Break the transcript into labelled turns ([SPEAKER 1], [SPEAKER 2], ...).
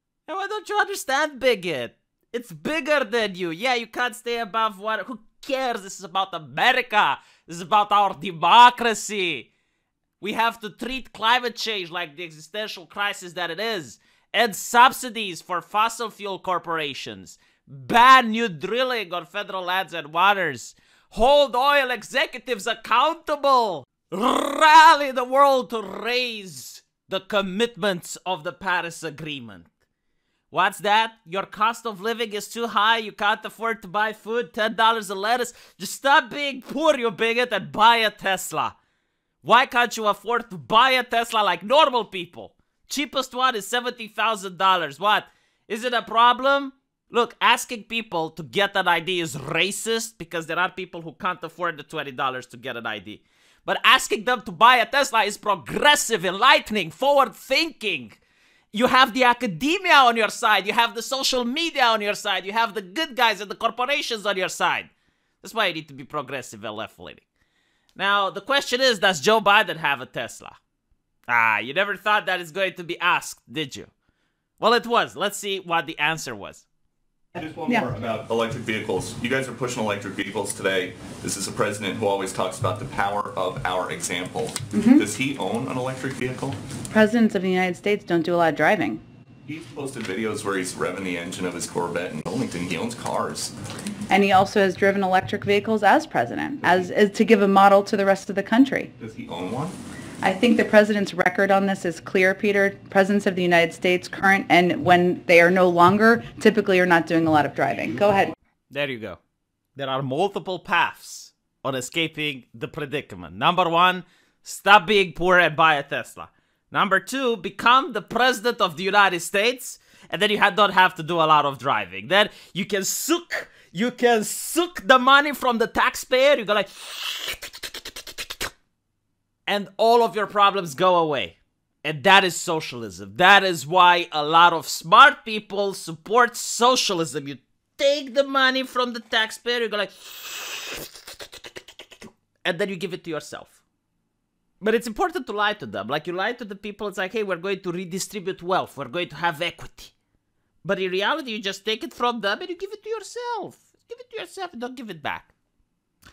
[SPEAKER 1] about? Why don't you understand, bigot? It's bigger than you. Yeah, you can't stay above water. Who cares? This is about America. This is about our democracy. We have to treat climate change like the existential crisis that it is. End subsidies for fossil fuel corporations. Ban new drilling on federal lands and waters. Hold oil executives accountable. Rally the world to raise the commitments of the Paris Agreement. What's that? Your cost of living is too high. You can't afford to buy food. $10 a lettuce. Just stop being poor, you bigot, and buy a Tesla. Why can't you afford to buy a Tesla like normal people? Cheapest one is $70,000. What? Is it a problem? Look, asking people to get an ID is racist because there are people who can't afford the $20 to get an ID. But asking them to buy a Tesla is progressive, enlightening, forward thinking. You have the academia on your side, you have the social media on your side, you have the good guys and the corporations on your side. That's why you need to be progressive and left leaning. Now, the question is Does Joe Biden have a Tesla? Ah, you never thought that is going to be asked, did you? Well, it was. Let's see what the answer was.
[SPEAKER 2] Just one yeah. more about electric vehicles. You guys are pushing electric vehicles today. This is a president who always talks about the power of our example. Mm-hmm. Does he own an electric vehicle?
[SPEAKER 3] Presidents of the United States don't do a lot of driving.
[SPEAKER 2] He's posted videos where he's revving the engine of his Corvette in Wilmington. He owns cars.
[SPEAKER 3] And he also has driven electric vehicles as president, as, as to give a model to the rest of the country.
[SPEAKER 2] Does he own one?
[SPEAKER 3] I think the president's record on this is clear, Peter. Presidents of the United States, current and when they are no longer, typically are not doing a lot of driving. Go ahead.
[SPEAKER 1] There you go. There are multiple paths on escaping the predicament. Number one, stop being poor and buy a Tesla. Number two, become the president of the United States, and then you don't have to do a lot of driving. Then you can sook You can suck the money from the taxpayer. You go like, and all of your problems go away. And that is socialism. That is why a lot of smart people support socialism. You take the money from the taxpayer, you go like, and then you give it to yourself. But it's important to lie to them. Like you lie to the people, it's like, hey, we're going to redistribute wealth, we're going to have equity. But in reality, you just take it from them and you give it to yourself. Give it to yourself and don't give it back.